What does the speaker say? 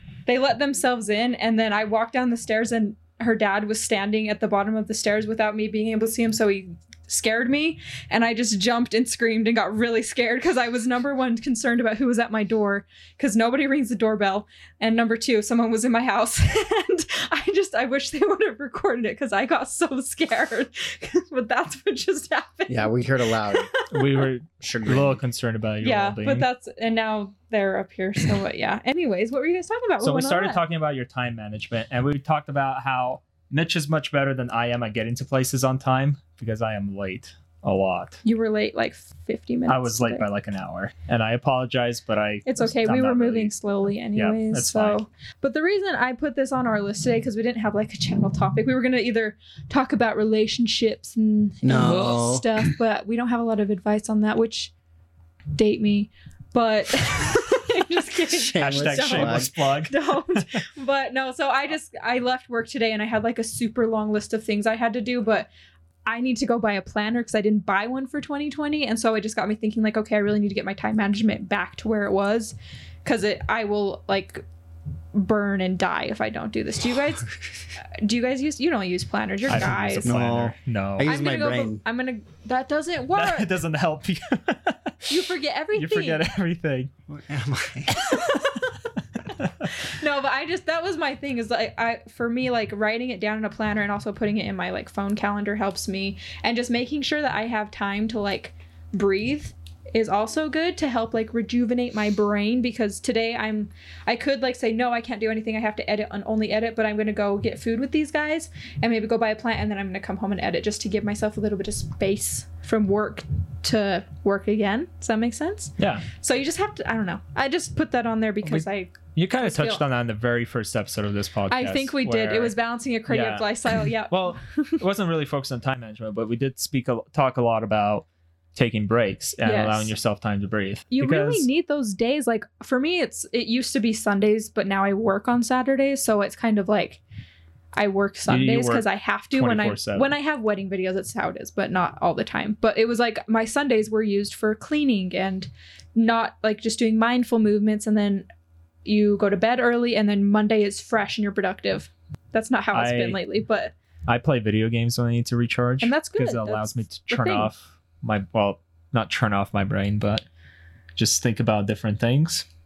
they let themselves in, and then I walked down the stairs, and her dad was standing at the bottom of the stairs without me being able to see him, so he scared me and I just jumped and screamed and got really scared because I was number one concerned about who was at my door because nobody rings the doorbell and number two someone was in my house and I just I wish they would have recorded it because I got so scared but that's what just happened yeah, we heard a loud We were a chagrin. little concerned about your yeah well-being. but that's and now they're up here so what yeah anyways what were you guys talking about so What we went on started that? talking about your time management, and we talked about how Mitch is much better than I am at getting to places on time because I am late a lot. you were late like 50 minutes I was late by like an hour, and I apologize, but I. It's okay. I'm we not were really- moving slowly anyways. that's so but the reason I put this on our list today because we didn't have like a channel topic. We were gonna either talk about relationships and, and No. stuff, but we don't have a lot of advice on that, which date me. But I'm just kidding. Shameless Hashtag plug. shameless plug. don't but no so i just i left work today and i had like a super long list of things i had to do but i need to go buy a planner because i didn't buy one for 2020 and so it just got me thinking like okay i really need to get my time management back to where it was because it i will like burn and die if i don't do this do you guys do you guys use you don't use planners you're I don't guys use a planner. No. I use i'm my gonna go brain. i'm gonna that doesn't work That doesn't help you. you forget everything you forget everything. Where am I? No, but I just that was my thing is like I for me like writing it down in a planner and also putting it in my like phone calendar helps me and just making sure that I have time to like breathe is also good to help like rejuvenate my brain because today I'm I could like say no I can't do anything I have to edit and only edit but I'm going to go get food with these guys and maybe go buy a plant and then I'm going to come home and edit just to give myself a little bit of space from work to work again. Does that make sense? Yeah. So you just have to I don't know. I just put that on there because I You kind of Just feel- touched on that in the very first episode of this podcast. I think we did. It where- was balancing a creative Yeah. lifestyle. Yeah. Well, it wasn't really focused on time management, but we did speak a, talk a lot about taking breaks and Yes. allowing yourself time to breathe. you really Because- need those days. Like for me, it's it used to be Sundays, but now I work on Saturdays, so it's kind of like I work Sundays work because I have to when I 24/7. when I have wedding videos. That's how it is, but not all the time. But it was like my Sundays were used for cleaning and not like just doing mindful movements, and then you go to bed early, and then Monday is fresh and you're productive. That's not how it's I- been lately, but I play video games when I need to recharge And that's good. because it allows That's me to the turn thing. off my well, not turn off my brain, but just think about different things.